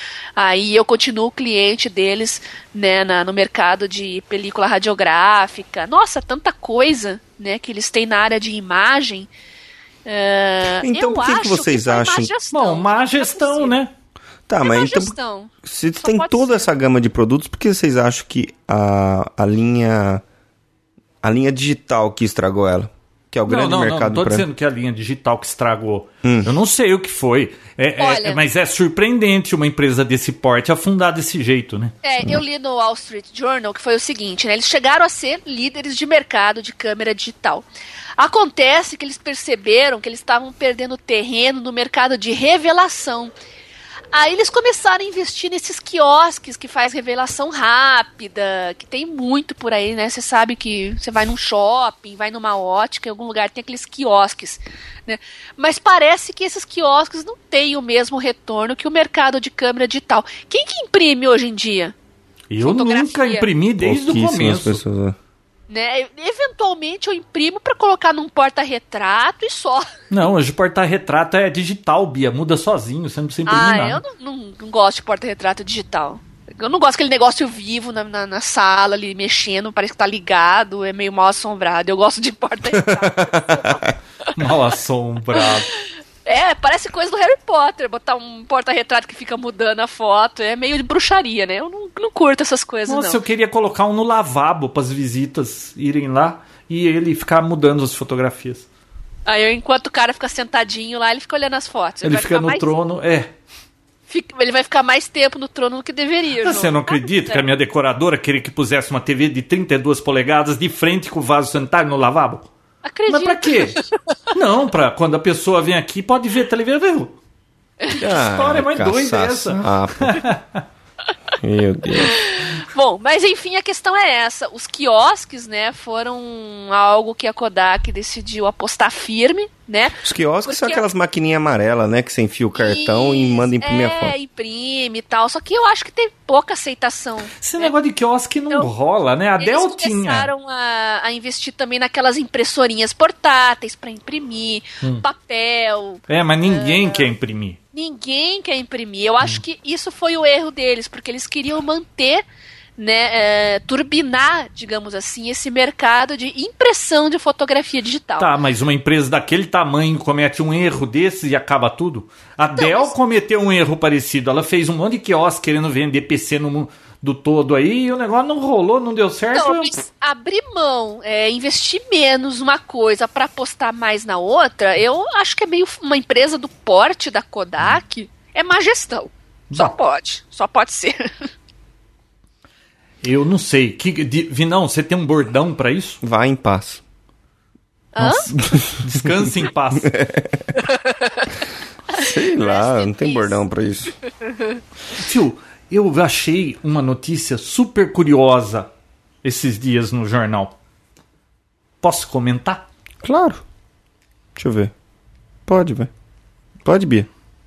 aí, eu continuo cliente deles né, na- no mercado de película radiográfica. Nossa, tanta coisa né, que eles têm na área de imagem. É, Então, eu por que que acho vocês foi má acham? gestão. Bom, má Não é gestão, possível. né? Tá, É má mas então gestão. se Só tem pode toda ser. essa gama de produtos, por que vocês acham que a, a linha a linha digital que estragou ela? Que é o grande não, não, mercado não, não tô pra- dizendo que é a linha digital que estragou. Eu não sei o que foi. É- é- Hum. Olha. mas é surpreendente uma empresa desse porte afundar desse jeito, né? É, eu li no Wall Street Journal que foi o seguinte, né? Eles chegaram a ser líderes de mercado de câmera digital. Acontece que eles perceberam que eles estavam perdendo terreno no mercado de revelação. Aí eles começaram a investir nesses quiosques que faz revelação rápida, que tem muito por aí, né? Você sabe que você vai num shopping, vai numa ótica, em algum lugar tem aqueles quiosques, né? Mas parece que esses quiosques não têm o mesmo retorno que o mercado de câmera digital. Quem que imprime hoje em dia? Eu Fotografia. nunca imprimi desde o Pouquíssimas começo. pessoas. Né? Eventualmente eu imprimo para colocar num porta-retrato e só. Não, hoje o porta-retrato é digital, Bia. Muda sozinho, você não precisa imprimir Ah, nada. eu não, não- não gosto de porta-retrato digital. Eu não gosto daquele negócio vivo na, na- na sala ali mexendo, parece que tá ligado, é meio mal assombrado. Eu gosto de porta-retrato. Mal assombrado. é, parece coisa do Harry Potter, botar um porta-retrato que fica mudando a foto. É meio de bruxaria, né? Eu não, não curto essas coisas, Nossa, não. eu queria colocar um no lavabo para as visitas irem lá e ele ficar mudando as fotografias. Aí eu, enquanto o cara fica sentadinho lá, ele fica olhando as fotos. ele vai fica ficar no mais- trono. É. fica- ele vai ficar mais tempo no trono do que deveria. João. É. Você não acredita que a minha decoradora queria que pusesse uma TV de 32 polegadas de frente com o vaso sanitário no lavabo? Acredito. Mas pra quê? não, pra quando a pessoa vem aqui, pode ver televisão. Ah, história mais doida é caçaço. essa? Ah, pô. Meu Deus. Bom, mas enfim, a questão é essa. Os quiosques, né, foram algo que a Kodak decidiu apostar firme, né? Os quiosques são Porque- aquelas maquininhas amarelas, né? Que você enfia o cartão e, Isso, manda imprimir é, a foto. imprime e tal. Só que eu acho que tem pouca aceitação. Esse negócio de quiosque não Então, rola, né? A Dell É. Eles tinha. começaram a, a investir também naquelas impressorinhas portáteis para imprimir, papel. É, mas ninguém quer imprimir. Ninguém quer imprimir. Eu acho que isso foi o erro deles, porque eles queriam manter, né, é, turbinar, digamos assim, esse mercado de impressão de fotografia digital. Tá, mas uma empresa daquele tamanho comete um erro desse e acaba tudo? A Dell Então, mas- cometeu um erro parecido. Ela fez um monte de quiosque querendo vender PC no mundo todo aí e o negócio não rolou, não deu certo. Não, mas Então, abrir mão, é, investir menos numa coisa para apostar mais na outra, eu acho que é meio uma empresa do porte da Kodak, é má gestão. Só Bom. pode, só pode ser. Eu não sei. Que, de, Vinão, você tem um bordão pra isso? Vai em paz. Nossa. Descanse em paz. Sei lá, Rest in não tem peace. bordão pra isso. Tio, eu achei uma notícia super curiosa esses dias no jornal. Posso comentar? Claro. Deixa eu ver. Pode, velho. Pode, Bia.